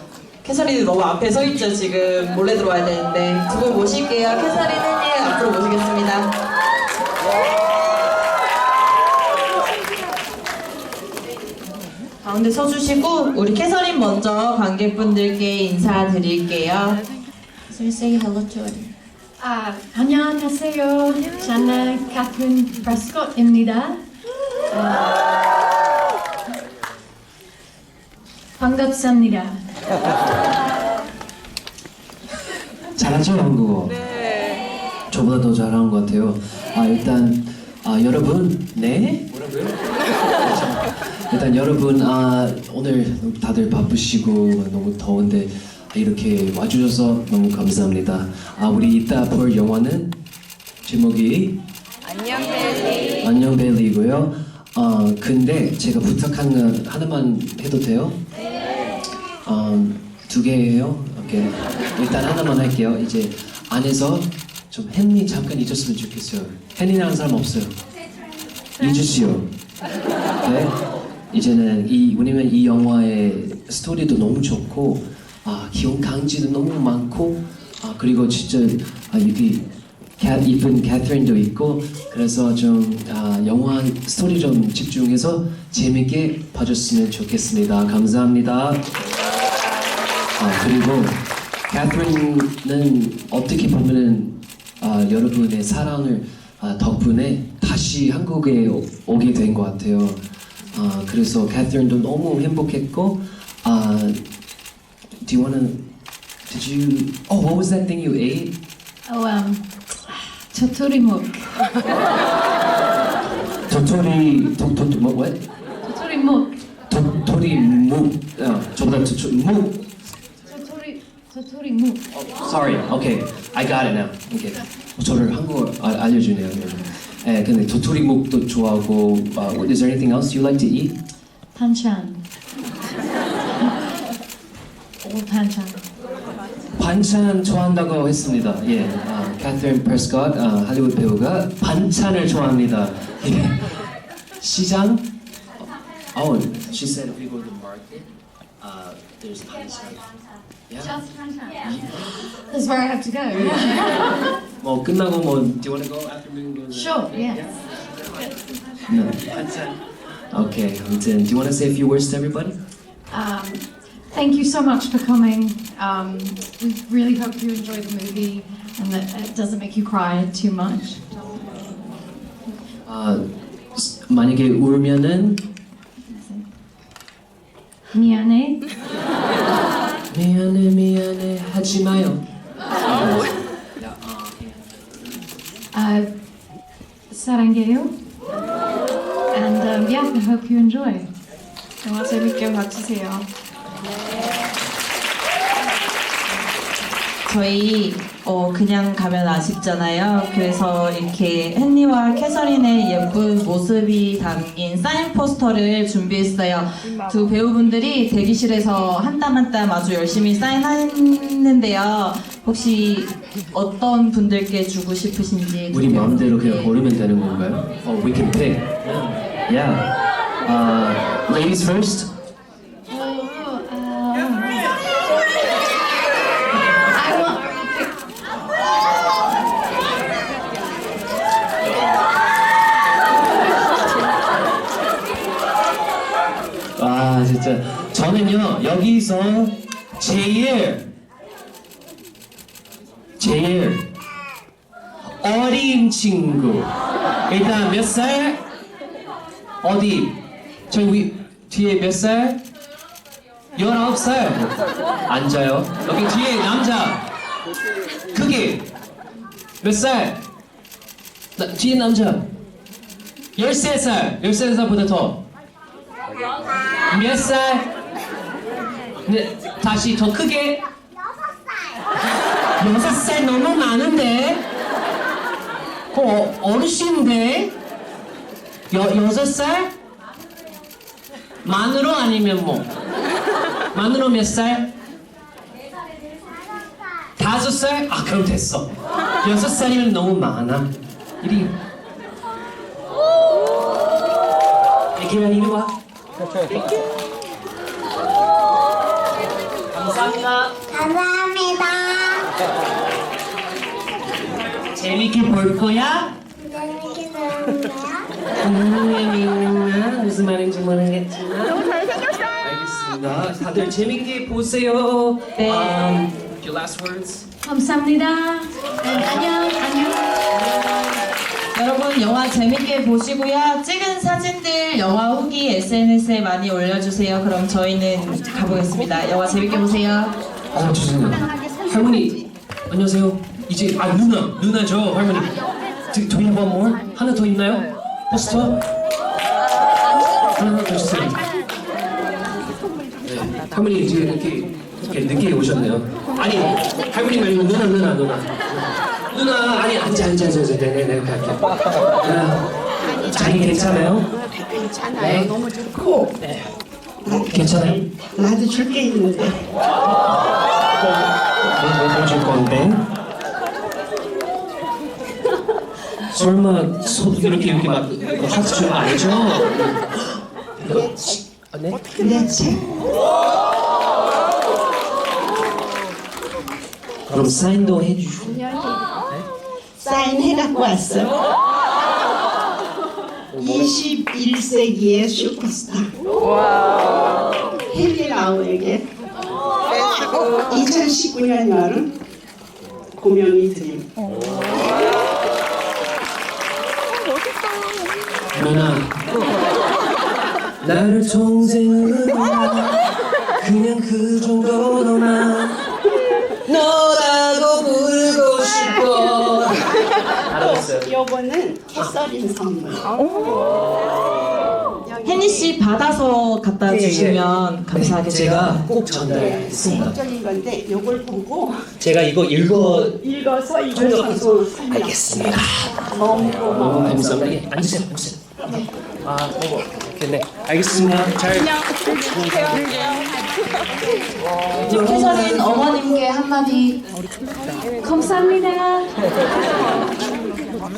캐서린이 너무 앞에 서 있죠 지금 몰래 들어와야 되는데 두 분 모실게요. 캐서린 혜니 앞으로 모시겠습니다. 가운데 서주시고 우리 캐서린 먼저 관객분들께 인사드릴게요. So say hello to us. 아, 안녕하세요. 저는 카트린 프레스콧입니다. 아, 반갑습니다. 잘하죠 한국어. 네. 저보다 더 잘하는 것 같아요. 아 일단 아 여러분 네 뭐라고요? 일단 여러분 아 오늘 다들 바쁘시고 너무 더운데 이렇게 와주셔서 너무 감사합니다. 아 우리 이따 볼 영화는 제목이 안녕 벨리 안녕 벨리고요. 어 근데 제가 부탁한 거 하나만 해도 돼요? 음, 두 개예요. 오케이. 일단 하나만 할게요. 이제 안에서 좀 헨리 잠깐 잊었으면 좋겠어요. 헨리라는 사람 없어요. 잊으시오. 네. 이제는 이 왜냐면 이 영화의 스토리도 너무 좋고 아 기용 강지도 너무 많고 아 그리고 진짜 아 여기 캐, 이쁜 캐트린도 있고 그래서 좀 아, 영화 스토리 좀 집중해서 재밌게 봐줬으면 좋겠습니다. 감사합니다. 아, 그리고 캐트린은 어떻게 보면은 아, 여러분의 사랑을 아, 덕분에 다시 한국에 오- 오게 된 것 같아요. 아, 그래서 캐트린도 너무 행복했고 아, Do you wanna? Did you? Oh, what was that thing you ate? 어, um, 도토리묵. 도토리 도토 뭐 what? 도토리묵. 도토리 묵. 어, 저보다 도토 묵. 도토리, 도토리묵. Sorry. Okay. I got it now. Okay. 저를 한국어 아, 알려주네요. 네. 예, 근데 도토리 묵도 좋아하고. Uh, is there anything else you like to eat? 반찬. 오, 반찬. 반찬 좋아한다고 했습니다. 예, 아, 캐서린 Prescott, uh, 아, 할리우드 배우가 반찬을 좋아합니다. 시장? Oh, she said if we go to the market, uh, there's 반찬. Yeah. Just That's where I have to go. Yeah. 뭐 끝나고 뭐 do you want to go after we go? Sure. Yeah. Okay, Hamden, do you want to say a few words to everybody? Um, thank you so much for coming. Um, we really hope you enjoy the movie and that it doesn't make you cry too much? Uh, 아, 만약에 울면은 미안해. 미안해 미안해 하지 마요. Uh, 사랑해요. And um, yeah, I hope you enjoy. 영화 재밌게 봐주세요. 저희 어 그냥 가면 아쉽잖아요. 그래서 이렇게 헨리와 캐서린의 예쁜 모습이 담긴 사인 포스터를 준비했어요. 두 배우분들이 대기실에서 한 땀 한 땀 아주 열심히 사인했는데요. 혹시 어떤 분들께 주고 싶으신지 우리 마음대로 그냥 고르면 되는 건가요? Oh, we can pick. Yeah. Uh, ladies first. Oh, um, I want. 아 진짜 저는요 여기서 제일 제일 어린 친구 일단 몇 살? 어디? 저기 위, 뒤에 몇 살? 19살 앉아요 여기 뒤에 남자 크게 몇 살? 나, 뒤에 남자 13살 13살보다 더 몇 살? 네, 다시 더 크게. 여섯 살 너무 많은데? 그 어, 어르신인데? 여, 여섯 살? 만으로 아니면 뭐? 만으로 몇 살? 다섯 살? 아 그럼 됐어. 여섯 살이면 너무 많아. 이리. 애기야 이리 와. 감사합니다. 감사합니다. 재밌게 볼 거야? 재밌게 들었네요. 궁금해 무슨 말인지 모르겠지만. 알겠습니다. 다들 재밌게 보세요. 네. Um, your last words. 감사합니다. 네, 안녕. 안녕. 여러분 영화 재밌게 보시고요. 찍은 사진들 영화 후기 SNS에 많이 올려주세요. 그럼 저희는 가보겠습니다. 영화 재밌게 보세요. 아 죄송해요 할머니 안녕하세요 이제 아 누나 누나죠 할머니 you have one more? 하나 더 있나요? 포스터? 하나 더 주세요 네, 할머니 이제 이렇게, 이렇게 늦게 오셨네요 아니 할머니 말고 누나 누나 누나 누나 아니 앉아 앉아 앉아 앉아 네네네 이렇게 할게요 누나 자기 괜찮아요? 괜찮아요. 너무 좋고. 네. 괜찮아요? 나도 줄 게 있는데. 뭐줄 건데? 설마 손 이렇게 이렇게 막 하트 거 아니죠? 아, 네? 내 책? 그럼 사인도 해주시고 사인해 갖고 왔어. 21세기의 슈퍼스타. 헨리 라우에게 2019년 여름 고명이 드림. 누나 나를 동생으로 봐. 그냥 그 정도로만 요? 요거는 캐서린 선물. 혜니 씨 받아서 갖다 네, 주시면 감사하겠습니다. 제가 꼭 전달하겠습니다. 개인적인 건데 요걸 보고 제가 이거 읽어 읽어서 이걸 써서 설명. 알겠습니다. 너무 고마워. 너무 감사합니다. 예, 앉으세요 앉으세요. 아 네. 네. 알겠습니다. 잘 캐서린 어머님께 한마디. 감사합니다.